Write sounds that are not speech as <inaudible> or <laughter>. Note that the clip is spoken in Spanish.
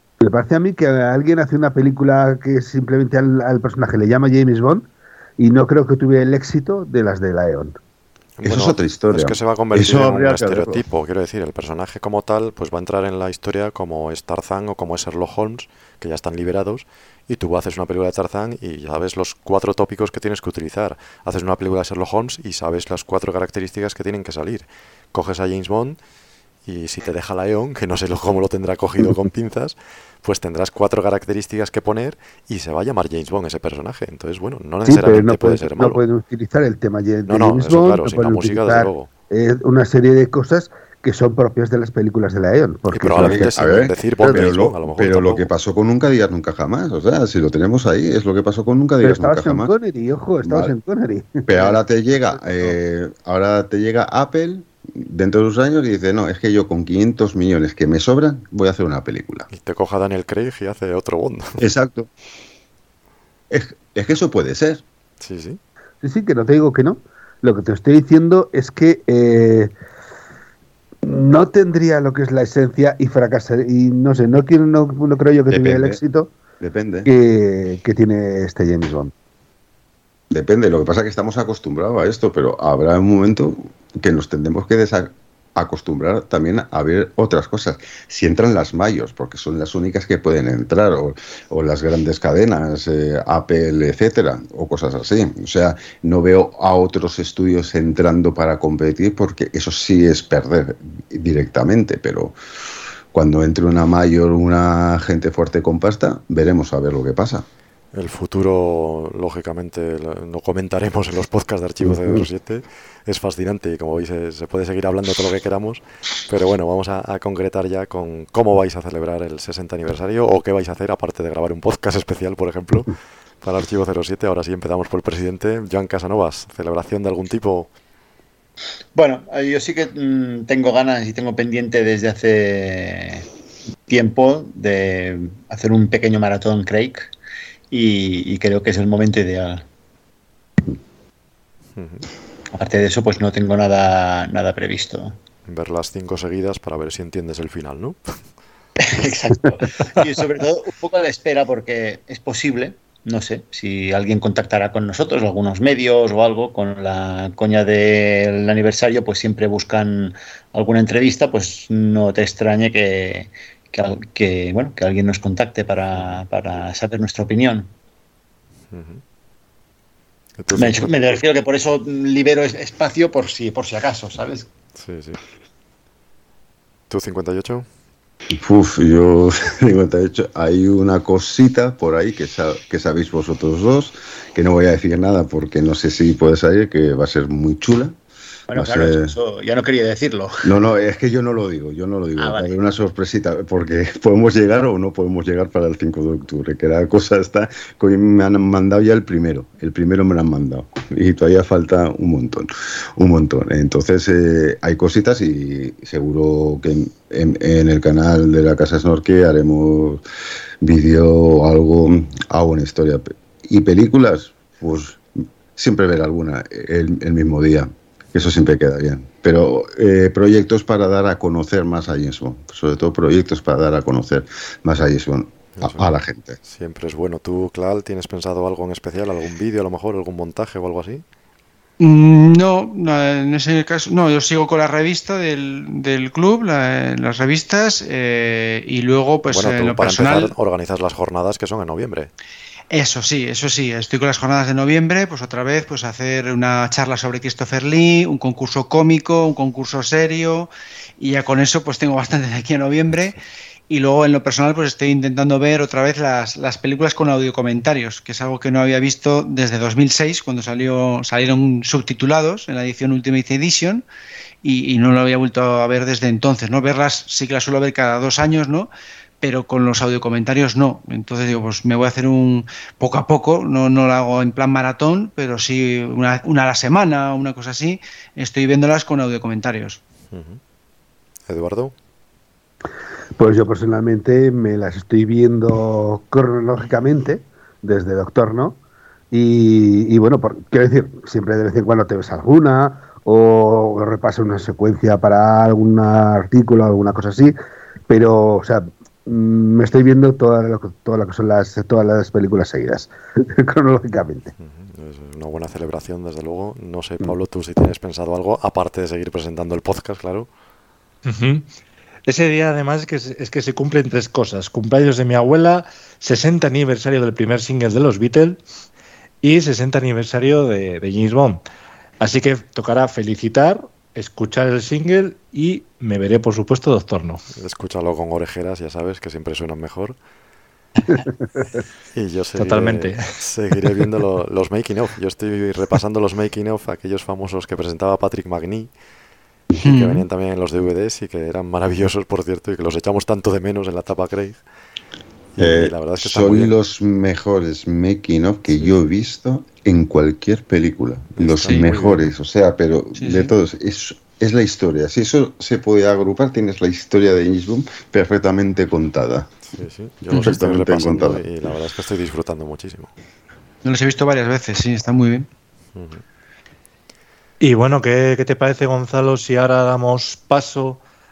me parece a mí que alguien hace una película que simplemente al, al personaje le llama James Bond y no creo que tuviera el éxito de las de Leon. Eso es otra historia. Es que se va a convertir Eso en un verlo. estereotipo. Quiero decir, el personaje como tal, pues va a entrar en la historia como es Tarzán o como es Sherlock Holmes, que ya están liberados, y tú haces una película de Tarzán y ya sabes los cuatro tópicos que tienes que utilizar. Haces una película de Sherlock Holmes y sabes las cuatro características que tienen que salir. Coges a James Bond y si te deja León, que no sé cómo lo tendrá cogido con <laughs> pinzas, pues tendrás cuatro características que poner y se va a llamar James Bond ese personaje. Entonces, bueno, no Sí, pero necesariamente no puede ser no malo. pueden utilizar el tema de No, no, James eso Bond, claro, no sin la música, desde luego. eh, una serie de cosas que son propias de las películas de Leon. Y Porque probablemente sin a ver, decir Bond pero James lo, Bond, a lo mejor pero lo que pasó con Nunca digas nunca jamás, o sea, si lo tenemos ahí, es lo que pasó con Nunca pero digas nunca estabas en jamás. Connery, ojo, estabas Vale. en Connery. Pero ahora te llega, <laughs> eh, ahora te llega Apple dentro de unos años y dice, no, es que yo con 500 millones que me sobran voy a hacer una película. Y te coja Daniel Craig y hace otro Bond. <laughs> Exacto. Es, es que eso puede ser. Sí, sí. Sí, sí, que no te digo que no. Lo que te estoy diciendo es que eh, no tendría lo que es la esencia y fracasaría. Y no sé, no, quiero, no, no creo yo que tuviera el Depende. éxito Depende. que, que tiene este James Bond. Depende. Lo que pasa es que estamos acostumbrados a esto, pero habrá un momento que nos tendremos que desacostumbrar también a ver otras cosas. Si entran las mayos, porque son las únicas que pueden entrar, o, o las grandes cadenas, eh, Apple, etcétera, o cosas así. O sea, no veo a otros estudios entrando para competir, porque eso sí es perder directamente, pero cuando entre una mayor, una gente fuerte con pasta, veremos a ver lo que pasa. El futuro, lógicamente, lo comentaremos en los podcasts de Archivo 007. Es fascinante y como veis se puede seguir hablando todo lo que queramos. Pero bueno, vamos a, a concretar ya con cómo vais a celebrar el 60 aniversario o qué vais a hacer, aparte de grabar un podcast especial, por ejemplo, para Archivo 07. Ahora sí empezamos por el presidente. Joan Casanovas, ¿celebración de algún tipo? Bueno, eh, yo sí que mm, tengo ganas y tengo pendiente desde hace tiempo de hacer un pequeño maratón Craig y, y creo que es el momento ideal. Aparte de eso, pues no tengo nada, nada previsto. Ver las cinco seguidas para ver si entiendes el final, ¿no? <laughs> Exacto. Y sobre todo un poco de espera porque es posible, no sé, si alguien contactará con nosotros, algunos medios o algo, con la coña del aniversario, pues siempre buscan alguna entrevista, pues no te extrañe que, que, bueno, que alguien nos contacte para, para saber nuestra opinión. me, refiero que por eso libero espacio por si, por si acaso, ¿sabes? Sí, sí. ¿Tú 58? Uf, yo <laughs> 58. Hay una cosita por ahí que, que sabéis vosotros dos, que no voy a decir nada porque no sé si puede salir, que va a ser muy chula. Bueno, claro, eso ya no quería decirlo. No, no, es que yo no lo digo, yo no lo digo. Ah, una sorpresita, porque <laughs> podemos llegar o no podemos llegar para el 5 de octubre, que la cosa está, me han mandado ya el primero, el primero me lo han mandado, y todavía falta un montón, un montón. Entonces eh, hay cositas y seguro que en, el canal de la Casa Snorke haremos vídeo o algo, hago una historia. Y películas, pues siempre ver alguna el mismo día eso siempre queda bien. Pero eh, proyectos para dar a conocer más a James sobre todo proyectos para dar a conocer más a James a, la gente. Siempre es bueno. ¿Tú, Clal, tienes pensado algo en especial, algún vídeo a lo mejor, algún montaje o algo así? Mm, no, en ese caso, no, yo sigo con la revista del, club, las revistas, eh, y luego, pues en lo personal. organizas las jornadas que son en noviembre. Eso sí, eso sí. Estoy con las jornadas de noviembre, pues otra vez, pues hacer una charla sobre Christopher Lee, un concurso cómico, un concurso serio, y ya con eso pues tengo bastante de aquí a noviembre. Y luego en lo personal pues estoy intentando ver otra vez las, las películas con audio comentarios, que es algo que no había visto desde 2006, cuando salió, salieron subtitulados en la edición Ultimate Edition, y, y no lo había vuelto a ver desde entonces, ¿no? Verlas sí que las suelo ver cada dos años, ¿no? Pero con los audiocomentarios no. Entonces digo, pues me voy a hacer un poco a poco, no, no lo hago en plan maratón, pero sí una, una a la semana o una cosa así, estoy viéndolas con audiocomentarios. Eduardo. Pues yo personalmente me las estoy viendo cronológicamente desde Doctor No. Y, bueno, quiero decir, siempre de vez en cuando te ves alguna o repasas una secuencia para algún artículo, alguna cosa así. Pero, o sea, me estoy viendo todas lo, lo que son las, todas las películas seguidas, <laughs> cronológicamente. Es una buena celebración, desde luego. No sé, mm. Pablo, tú si tienes pensado algo, aparte de seguir presentando el podcast, claro. Ese día, además, es que, es que se cumplen tres cosas: cumpleaños de mi abuela, 60 aniversario del primer single de los Beatles y 60 aniversario de, de James Bond. Así que tocará felicitar escuchar el single y me veré, por supuesto, Doctor No. Escúchalo con orejeras, ya sabes, que siempre suenan mejor. <laughs> y yo seguiré, Totalmente. seguiré viendo <laughs> los making of. Yo estoy repasando los making of, aquellos famosos que presentaba Patrick Magny, que hmm. venían también en los DVDs y que eran maravillosos, por cierto, y que los echamos tanto de menos en la tapa Craig. Eh, la verdad es que son los mejores making of que yo he visto en cualquier película. los mejores, o sea, pero de todos. Es, es la historia. Si eso se puede agrupar, tienes la historia de James perfectamente contada. Sí, sí. Yo los estoy repasando y la verdad es que estoy disfrutando muchísimo. Los he visto varias veces, sí, está muy bien. Y bueno, ¿qué, ¿qué te parece, Gonzalo, si ahora damos paso